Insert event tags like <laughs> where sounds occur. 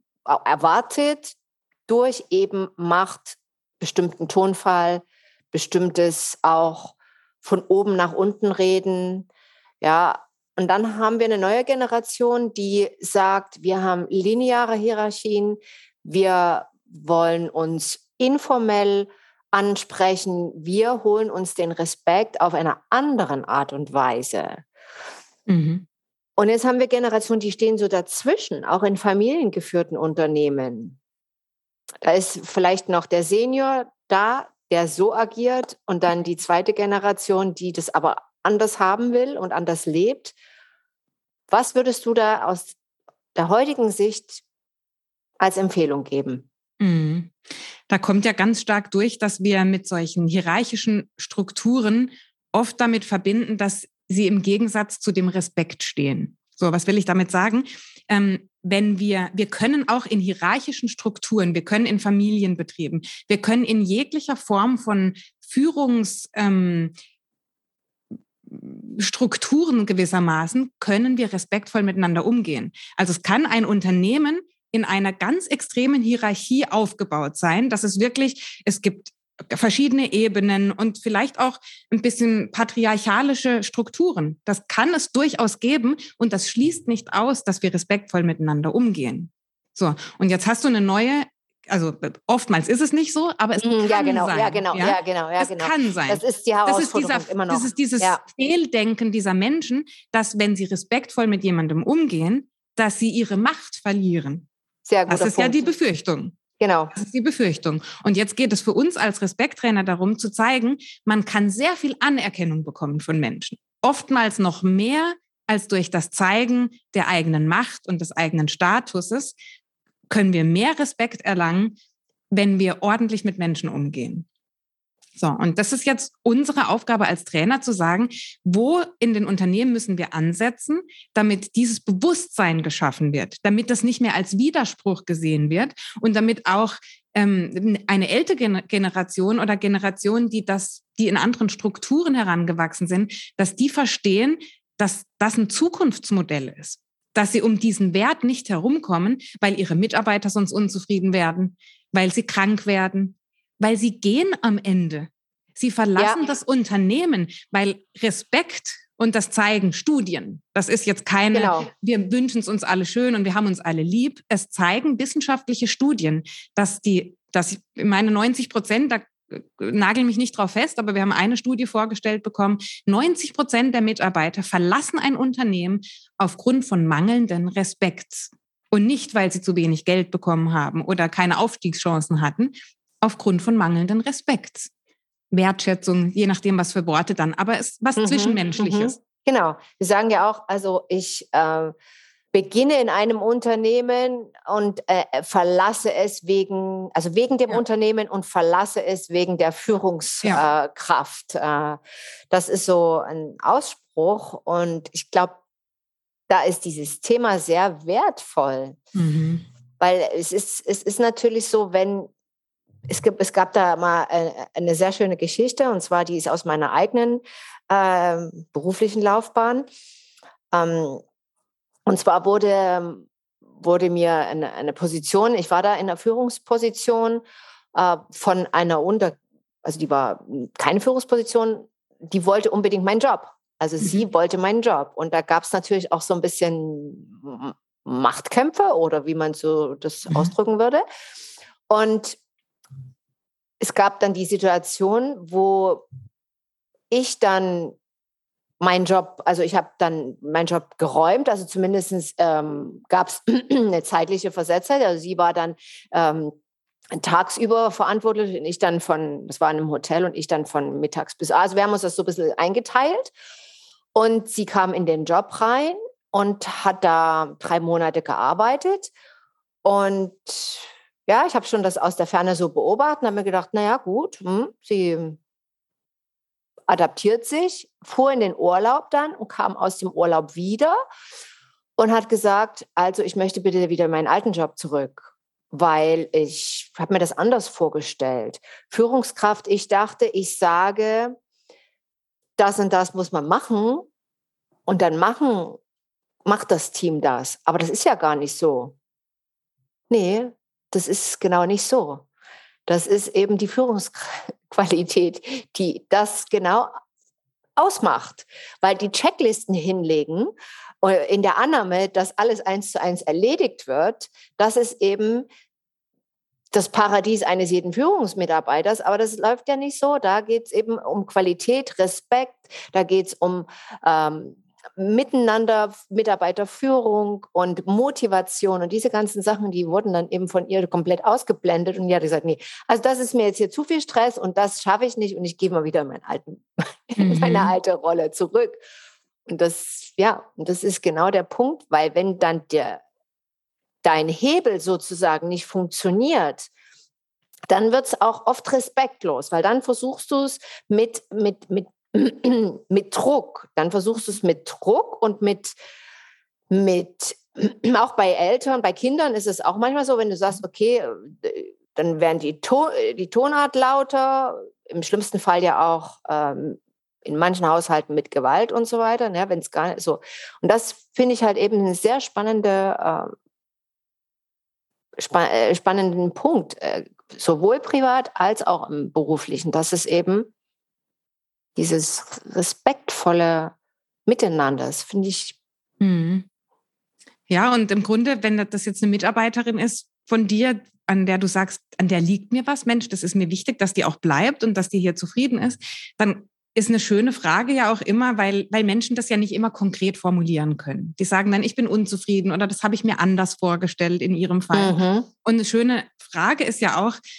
erwartet durch eben Macht, bestimmten Tonfall, bestimmtes auch von oben nach unten reden. Ja, und dann haben wir eine neue Generation, die sagt, wir haben lineare Hierarchien, wir wollen uns informell ansprechen. Wir holen uns den Respekt auf einer anderen Art und Weise. Mhm. Und jetzt haben wir Generationen, die stehen so dazwischen, auch in familiengeführten Unternehmen. Da ist vielleicht noch der Senior da, der so agiert und dann die zweite Generation, die das aber anders haben will und anders lebt. Was würdest du da aus der heutigen Sicht als Empfehlung geben? Mhm. Da kommt ja ganz stark durch, dass wir mit solchen hierarchischen Strukturen oft damit verbinden, dass sie im Gegensatz zu dem Respekt stehen. So, was will ich damit sagen? Ähm, wenn wir, wir können auch in hierarchischen Strukturen, wir können in Familienbetrieben, wir können in jeglicher Form von Führungsstrukturen ähm, gewissermaßen, können wir respektvoll miteinander umgehen. Also es kann ein Unternehmen in einer ganz extremen Hierarchie aufgebaut sein, dass es wirklich, es gibt verschiedene Ebenen und vielleicht auch ein bisschen patriarchalische Strukturen. Das kann es durchaus geben und das schließt nicht aus, dass wir respektvoll miteinander umgehen. So, und jetzt hast du eine neue also oftmals ist es nicht so, aber es mhm, kann ja, genau, sein. Ja, genau, ja, ja genau, ja, es genau. kann sein. Das ist die Herausforderung das ist dieser, immer noch. Das ist dieses ja. Fehldenken dieser Menschen, dass wenn sie respektvoll mit jemandem umgehen, dass sie ihre Macht verlieren. Sehr gut. Das ist Punkt. ja die Befürchtung. Genau. Das ist die Befürchtung. Und jetzt geht es für uns als Respekttrainer darum zu zeigen, man kann sehr viel Anerkennung bekommen von Menschen. Oftmals noch mehr als durch das Zeigen der eigenen Macht und des eigenen Statuses können wir mehr Respekt erlangen, wenn wir ordentlich mit Menschen umgehen. So, und das ist jetzt unsere Aufgabe als Trainer zu sagen, wo in den Unternehmen müssen wir ansetzen, damit dieses Bewusstsein geschaffen wird, damit das nicht mehr als Widerspruch gesehen wird und damit auch ähm, eine ältere Generation oder Generation, die das, die in anderen Strukturen herangewachsen sind, dass die verstehen, dass das ein Zukunftsmodell ist dass sie um diesen Wert nicht herumkommen, weil ihre Mitarbeiter sonst unzufrieden werden, weil sie krank werden, weil sie gehen am Ende. Sie verlassen ja. das Unternehmen, weil Respekt und das zeigen Studien. Das ist jetzt keine, genau. wir wünschen es uns alle schön und wir haben uns alle lieb. Es zeigen wissenschaftliche Studien, dass die, dass meine 90 Prozent, da äh, nagel mich nicht drauf fest, aber wir haben eine Studie vorgestellt bekommen, 90 Prozent der Mitarbeiter verlassen ein Unternehmen aufgrund von mangelnden Respekts. Und nicht, weil sie zu wenig Geld bekommen haben oder keine Aufstiegschancen hatten, aufgrund von mangelnden Respekts. Wertschätzung, je nachdem, was für Worte dann, aber es ist was mhm, Zwischenmenschliches. Mhm. Genau. Wir sagen ja auch, also ich äh, beginne in einem Unternehmen und äh, verlasse es wegen, also wegen dem ja. Unternehmen und verlasse es wegen der Führungskraft. Ja. Äh, das ist so ein Ausspruch und ich glaube, da ist dieses Thema sehr wertvoll. Mhm. Weil es ist, es ist natürlich so, wenn es, gibt, es gab da mal äh, eine sehr schöne Geschichte, und zwar die ist aus meiner eigenen äh, beruflichen Laufbahn. Ähm, und zwar wurde, wurde mir eine, eine, Position, ich war da in einer Führungsposition äh, von einer Unter, also die war keine Führungsposition, die wollte unbedingt meinen Job. Also sie mhm. wollte meinen Job. Und da gab es natürlich auch so ein bisschen Machtkämpfe oder wie man so das mhm. ausdrücken würde. Und es gab dann die Situation, wo ich dann meinen Job, also ich habe dann meinen Job geräumt, also zumindest ähm, gab es <clears throat> eine zeitliche Versetzzeit. Also sie war dann ähm, tagsüber verantwortlich und ich dann von, das war in einem Hotel und ich dann von mittags bis, also wir haben uns das so ein bisschen eingeteilt. Und sie kam in den Job rein und hat da drei Monate gearbeitet. Und ja, ich habe schon das aus der Ferne so beobachtet und habe mir gedacht, naja, gut, hm, sie adaptiert sich, fuhr in den Urlaub dann und kam aus dem Urlaub wieder und hat gesagt, also ich möchte bitte wieder in meinen alten Job zurück, weil ich habe mir das anders vorgestellt. Führungskraft, ich dachte, ich sage, das und das muss man machen und dann machen, macht das Team das. Aber das ist ja gar nicht so. Nee, das ist genau nicht so. Das ist eben die Führungsqualität, die das genau ausmacht, weil die Checklisten hinlegen äh, in der Annahme, dass alles eins zu eins erledigt wird, das ist eben das Paradies eines jeden Führungsmitarbeiters, aber das läuft ja nicht so. Da geht es eben um Qualität, Respekt, da geht es um ähm, Miteinander, Mitarbeiterführung und Motivation und diese ganzen Sachen, die wurden dann eben von ihr komplett ausgeblendet und die hat gesagt, nee, also das ist mir jetzt hier zu viel Stress und das schaffe ich nicht und ich gehe mal wieder in, meinen alten, <laughs> mhm. meine alte Rolle zurück. Und das, ja, und das ist genau der Punkt, weil wenn dann der, dein Hebel sozusagen nicht funktioniert, dann wird es auch oft respektlos, weil dann versuchst du es mit, mit, mit mit Druck. Dann versuchst du es mit Druck und mit, mit, <clears throat> auch bei Eltern, bei Kindern ist es auch manchmal so, wenn du sagst, okay, dann werden die, Ton, die Tonart lauter, im schlimmsten Fall ja auch ähm, in manchen Haushalten mit Gewalt und so weiter, ne, wenn es gar nicht so. Und das finde ich halt eben einen sehr spannende, äh, spa äh, spannenden Punkt, äh, sowohl privat als auch im beruflichen, dass es eben dieses respektvolle Miteinander, das finde ich. Mhm. Ja, und im Grunde, wenn das jetzt eine Mitarbeiterin ist von dir, an der du sagst, an der liegt mir was, Mensch, das ist mir wichtig, dass die auch bleibt und dass die hier zufrieden ist, dann ist eine schöne Frage ja auch immer, weil, weil Menschen das ja nicht immer konkret formulieren können. Die sagen dann, ich bin unzufrieden oder das habe ich mir anders vorgestellt in ihrem Fall. Mhm. Und eine schöne Frage ist ja auch,